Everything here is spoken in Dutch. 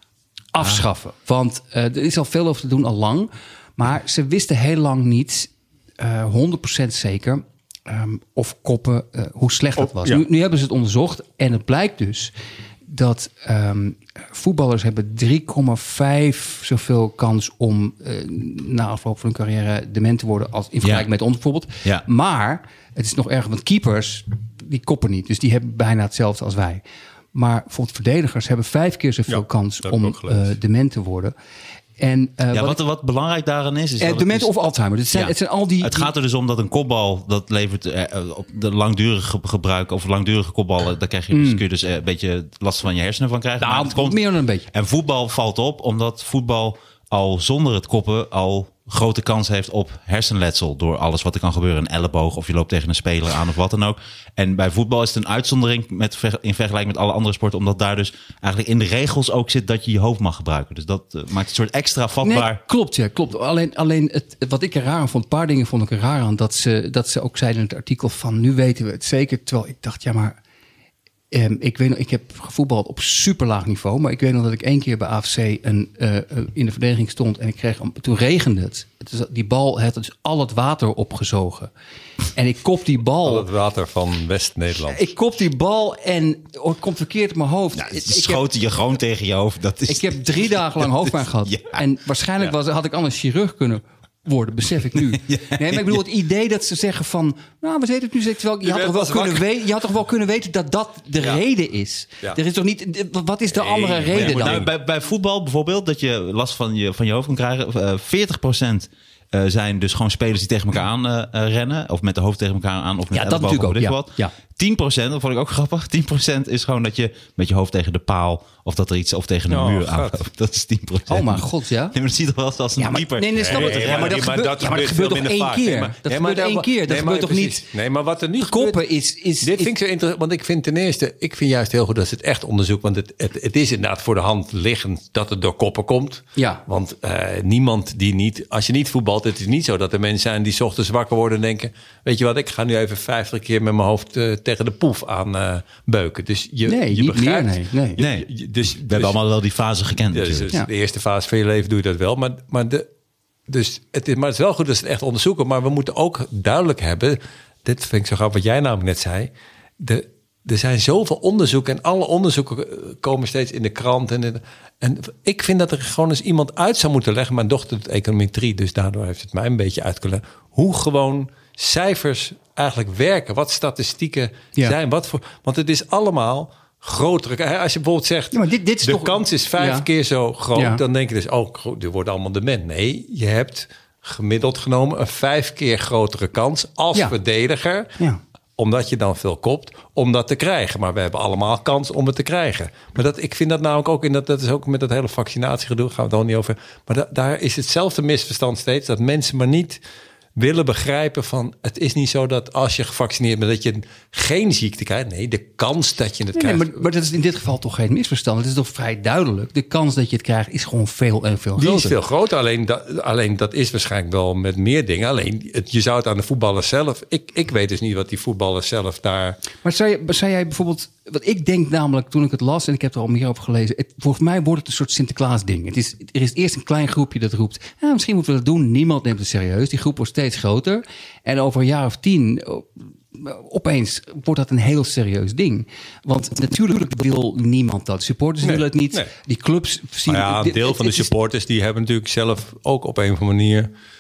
Ah. afschaffen? Want eh, er is al veel over te doen, al lang. Maar ze wisten heel lang niet, eh 100% zeker, ehm, of koppen, eh, hoe slecht dat was. ja. Nu, nu hebben ze het onderzocht en het blijkt dus dat ehm, voetballers hebben 3,5 zoveel kans om eh, na afloop van hun carrière dement te worden als in vergelijking met ons bijvoorbeeld. Ja. Maar het is nog erger, want keepers die koppen niet, dus die hebben bijna hetzelfde als wij. Maar bijvoorbeeld verdedigers hebben vijf keer zoveel Ja, kans dat heb ik om ook gelezen. eh, dement te worden. En eh, Ja, wat wat, wat belangrijk daarin is... is eh, dat het dement dus- of Alzheimer. Het zijn, Ja. het zijn al die. Het die- gaat er dus om dat een kopbal, dat levert eh, eh, op de langdurige ge- gebruik of langdurige kopballen, daar krijg je dus, kun je dus eh, een beetje last van je hersenen van krijgen. Maar Mm. nou, het komt- meer dan een beetje. En voetbal valt op omdat voetbal al zonder het koppen al grote kans heeft op hersenletsel door alles wat er kan gebeuren. Een elleboog of je loopt tegen een speler aan of wat dan ook. En bij voetbal is het een uitzondering met, ver- in vergelijking met alle andere sporten, omdat daar dus eigenlijk in de regels ook zit dat je je hoofd mag gebruiken. Dus dat eh, maakt het een soort extra vatbaar. Nee, klopt, ja, klopt. Alleen, alleen het, wat ik er raar aan vond, een paar dingen vond ik er raar aan. Dat ze, dat ze ook zeiden in het artikel van nu weten we het zeker. Terwijl ik dacht, ja maar, ehm, ik, weet, nog- ik heb gevoetbald op superlaag niveau. Maar ik weet nog dat ik één keer bij AFC een, eh, eh, in de verdediging stond. En ik kreeg, een- toen regende het. Het is- die bal had dus al het water opgezogen. En ik kop die Al bal. het water van West-Nederland. Ik kop die bal en oh, het komt verkeerd op mijn hoofd. Ja, Ik- het ik heb- schoten je gewoon tegen je hoofd. Dat is ik heb drie dagen lang hoofdpijn gehad. Ja. En waarschijnlijk was, had ik anders chirurg kunnen worden, besef ik nu. Nee, maar ik bedoel, het idee dat ze zeggen van... Nou, we weten het nu zeker wel. Je had, bent toch wel pas kunnen wakker. we- je had toch wel kunnen weten dat dat de reden is? Ja. Er is toch niet... Wat is de andere maar je reden moet dan? Nou, bij, bij voetbal bijvoorbeeld, dat je last van je, van je hoofd kan krijgen. Eh, 40% eh, zijn dus gewoon spelers die tegen elkaar aan eh, eh, rennen. Of met de hoofd tegen elkaar aan. Of met Ja, de dat elleboog, natuurlijk of ook, weet ik ja, wat. 10%, dat vond ik ook grappig. 10% is gewoon dat je met je hoofd tegen de paal. Of dat er iets. Of tegen een Oh, muur gat. aanloopt. Dat is 10%. Oh mijn god, ja. Nee, maar dat ziet er wel eens als een Ja, maar, keeper. nee, nee, snap Nee, het. nee, Ja, maar maar dat die- maar gebeurt, dat ja, maar dat gebeurt gebeurt veel minder toch één vaak. keer? Nee, maar- dat nee, maar gebeurt één daar- keer. Dat nee, maar gebeurt toch precies. niet? Nee, maar wat er nu gebeurt- Koppen is... is, Dit is- vind ik zo interessant, want ik vind ten eerste, ik vind juist heel goed dat ze het echt onderzoek, want het, het, het is inderdaad voor de hand liggend dat het door koppen komt. Ja. Want eh, niemand die niet, als je niet voetbalt, het is niet zo dat er mensen zijn die 's ochtends wakker worden en denken, weet je wat, ik ga nu even 50 keer met mijn hoofd eh, tegen de poef aan eh, beuken. Dus je, Nee, je niet begrijpt, meer, nee, nee. je- Nee. je- dus, We hebben allemaal wel die fase gekend ja, dus natuurlijk. dat is de eerste fase van je leven doe je dat wel. Maar, maar, de, dus het is, maar het is wel goed dat ze het echt onderzoeken. Maar we moeten ook duidelijk hebben... Dit vind ik zo grappig wat jij namelijk net zei. De, er zijn zoveel onderzoeken en alle onderzoeken eh, komen steeds in de krant. En, en- en ik vind dat er gewoon eens iemand uit zou moeten leggen. Mijn dochter doet econometrie, dus daardoor heeft het mij een beetje uit kunnen leggen. Hoe gewoon cijfers eigenlijk werken. Wat statistieken Ja. zijn. Wat voor, want het is allemaal groter. Als je bijvoorbeeld zegt, Ja, maar dit- dit is de toch- kans is vijf Ja. keer keer zo groot, Ja. dan denk je dus, oh, gro- dit wordt allemaal de men. Nee, je hebt gemiddeld genomen een vijf keer grotere kans als Ja. verdediger, Ja. omdat je dan veel kopt, om dat te krijgen. Maar we hebben allemaal kans om het te krijgen. Maar dat, ik vind dat namelijk ook in dat, dat is ook met dat hele vaccinatiegedoe, gaan we het al niet over. Maar da- daar is hetzelfde misverstand steeds, dat mensen maar niet willen begrijpen van het is niet zo dat als je gevaccineerd bent dat je geen ziekte krijgt. Nee, de kans dat je het Nee, nee, krijgt. maar, maar dat is in dit geval toch geen misverstand. Het is toch vrij duidelijk. De kans dat je het krijgt is gewoon veel en veel Die groter. is veel groter. Alleen dat, alleen dat is waarschijnlijk wel met meer dingen. Alleen het, je zou het aan de voetballers zelf. Ik, ik weet dus niet wat die voetballers zelf daar. Maar zei, je- zei jij bijvoorbeeld, wat ik denk namelijk toen ik het las en ik heb er al meer over gelezen, het, volgens mij wordt het een soort Sinterklaas ding. Het is, er is eerst een klein groepje dat roept, "Ah, misschien moeten we dat doen. Niemand neemt het serieus. Die groep wordt steeds groter. En over een jaar of tien, o- opeens wordt dat een heel serieus ding. Want natuurlijk wil niemand dat. Supporters Nee, willen het niet. nee. Nou Die clubs zien ja, een dit- deel het- van de het is- supporters die hebben natuurlijk zelf ook op een of andere manier.